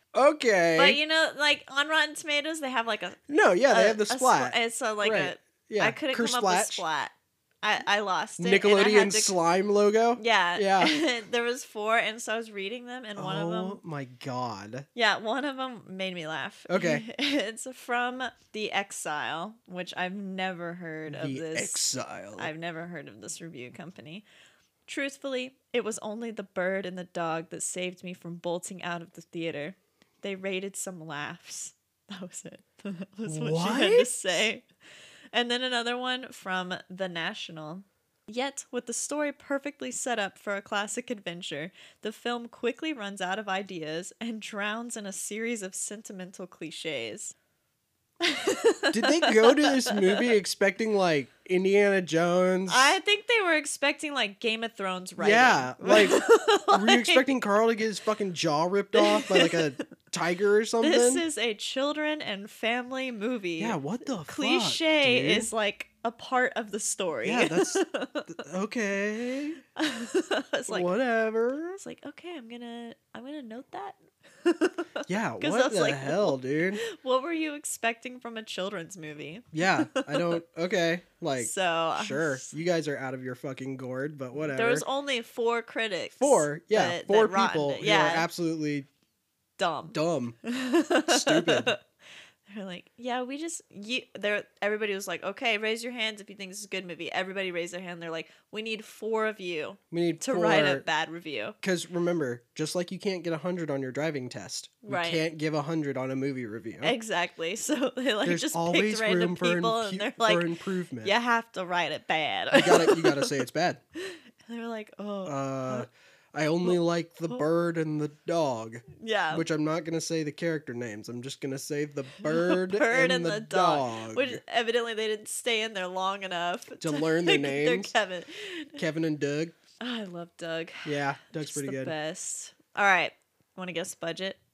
Okay. But you know like on Rotten Tomatoes they have like a no, yeah, they a- have the a spl- splat. it's a, like a Right. yeah, I couldn't come up with Kersplatch. splat. I, I lost it. and I Nickelodeon had to- slime logo. Yeah. Yeah. there was four, and so I was reading them, and one oh of them. my god. Yeah, one of them made me laugh. Okay. it's from The Exile, which I've never heard of the this. exile. I've never heard of this review company. Truthfully, it was only the bird and the dog that saved me from bolting out of the theater. They rated some laughs. That was it. That was what, she had to What? say. And then another one from The National. Yet, with the story perfectly set up for a classic adventure, the film quickly runs out of ideas and drowns in a series of sentimental cliches. Did they go to this movie expecting like Indiana Jones? I think they were expecting like Game of Thrones writing. Yeah, like, Were you Like, expecting Carl to get his fucking jaw ripped off by like a tiger or something? This is a children and family movie. yeah, what the cliche fuck, dude? is like a part of the story. Yeah, that's okay. it's like whatever. it's like okay, I'm gonna I'm gonna note that. Yeah, 'Cause what that's the like- hell, dude? What were you expecting from a children's movie? Yeah, I don't. Okay, like so I sure, was- you guys are out of your fucking gourd, but whatever. There was only four critics. four, yeah, that- that four rotted people it. who Yeah, are absolutely dumb. dumb. Stupid. Stupid. They're like, yeah, we just you. There, everybody was like, okay, raise your hands if you think this is a good movie. Everybody raised their hand. They're like, we need four of you We need to four, write a bad review. Because remember, just like you can't get 100 on your driving test, you Right. can't give 100 on a movie review. Exactly. So they like There's just picked always random room for, people, impu- and they're for like, improvement. you have to write it bad. you gotta, you gotta say it's bad. And they're like, oh, Uh, I only like the bird and the dog, yeah. which I'm not gonna say the character names. I'm just gonna say the bird, Bird and, the, dog. Which evidently they didn't stay in there long enough To learn their names. Kevin. Kevin and Doug. Oh, I love Doug. Yeah, Doug's Just pretty the good. Best. All right. Want to guess budget?